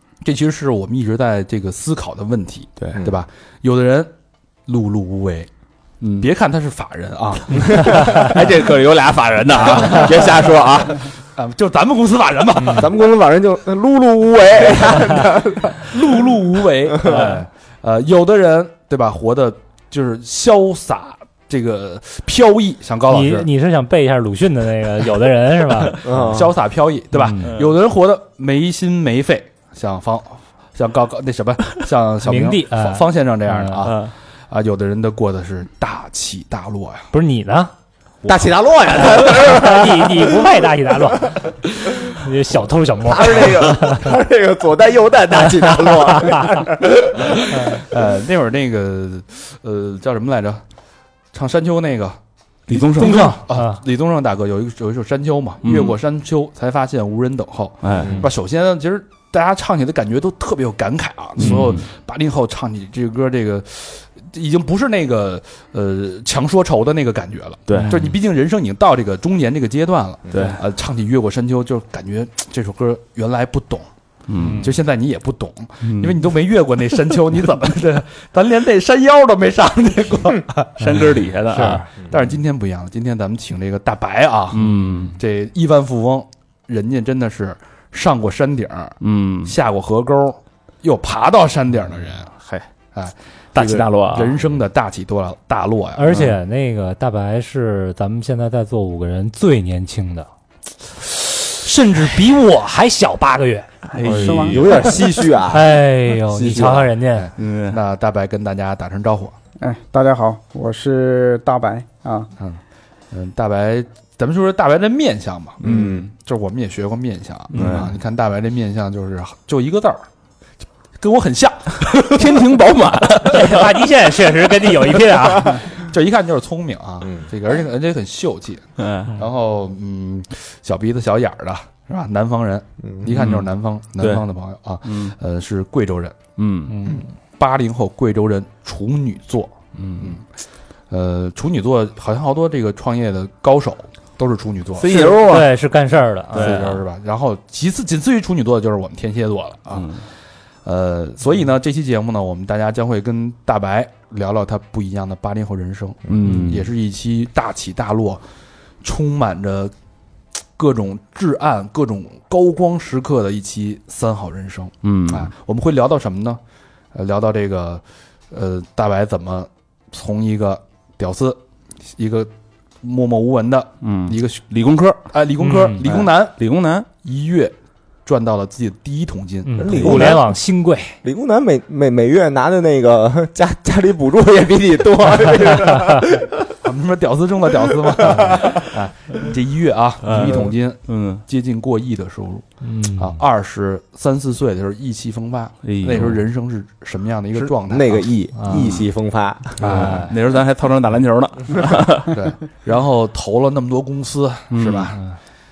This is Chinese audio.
这其实是我们一直在这个思考的问题，对对吧？有的人碌碌无为，嗯，别看他是法人啊，哎，这可有俩法人的 啊，别瞎说啊，啊，就咱们公司法人吧，咱们公司法人就呃碌碌无为，碌碌无 为。哎，呃，有的人对吧，活的就是潇洒，这个飘逸，像高老你师，你是想背一下鲁迅的那个有的人是吧？嗯潇洒飘逸，对吧？有的人活的没心没肺，像方，像高高那什么，像小明明帝哎方方先生 这样的啊嗯，啊，有的人的过的是大起大落呀。不是你呢？大起大落呀， 你你不配大起大落， 你这小偷小摸，他是那个他是那个左带右带大起大啊落，呃，那会儿那个呃叫什么来着？唱山丘那个李宗盛，宗盛啊啊，李宗盛大哥有一有一首《山丘》嘛，嗯越过山丘才发现无人等候。哎，那首先呢，其实大家唱起的感觉都特别有感慨嗯啊，所有八零后唱起这个歌，这个已经不是那个呃强说愁的那个感觉了。对就是你毕竟人生已经到这个中年这个阶段了，对呃，唱起《越过山丘》，就感觉嘖这首歌原来不懂，嗯，就现在你也不懂，因因为你都没越过那山丘，你 怎么的？咱连那山腰都没上去过。山根儿底下的嗯啊，但是今天不一样了，今天咱们请这个大白啊，嗯这亿万富翁，人家真的是上过山顶儿，嗯，下过河沟，又爬到山顶儿的人，嘿，哎，大起大落啊，人生的大起多落大落呀。而且那个大白是咱们现在在座五个人最年轻的，甚至比我还小八个月。哎是吗？有点唏嘘啊。哎呦，谢谢你瞧瞧人家，嗯，那大白跟大家打声招呼，啊哎，大家好，我是大白啊。嗯，大白，咱们就说大白的面相嘛，嗯，就是我们也学过面相嗯啊。你看大白这面相，就是就一个字儿，跟我很像， 天庭饱满，这 发际线确实跟你有一拼啊。 就一看就是聪明啊嗯。这个而且而且很秀气，嗯，然后嗯，小鼻子小眼儿的是吧？南方人，嗯一看就是南方对南方的朋友啊。嗯呃，是贵州人，嗯嗯，八零后贵州人，处女座。嗯，呃，处女座好像好多这个创业的高手都是处女座， CEO 啊，对，是干事儿的啊。对啊是吧？然后其次仅次于处女座的就是我们天蝎座了啊。嗯呃，所以呢，这期节目呢，我们大家将会跟大白聊聊他不一样的八零后人生，嗯，也是一期大起大落，充满着各种至暗、各种高光时刻的一期三好人生。嗯啊，我们会聊到什么呢？呃，聊到这个，呃，大白怎么从一个屌丝，一个默默无闻的嗯，一个理工科，哎哎理工科、嗯理工男，理工男，一跃赚到了自己的第一桶金。嗯理，工互男联网新贵，理工男每每每月拿的那个 家家里补助也比你多，我们说屌丝中的 屌丝嘛，哎，这一跃啊，嗯第一桶金嗯，接近过亿的收入嗯啊，，二十三四岁的时候意气风发，哎呦那时候人生是什么样的一个状态 啊？那个意啊意气风发，嗯啊，那时候咱还操场打篮球呢，啊对，然后投了那么多公司是吧？嗯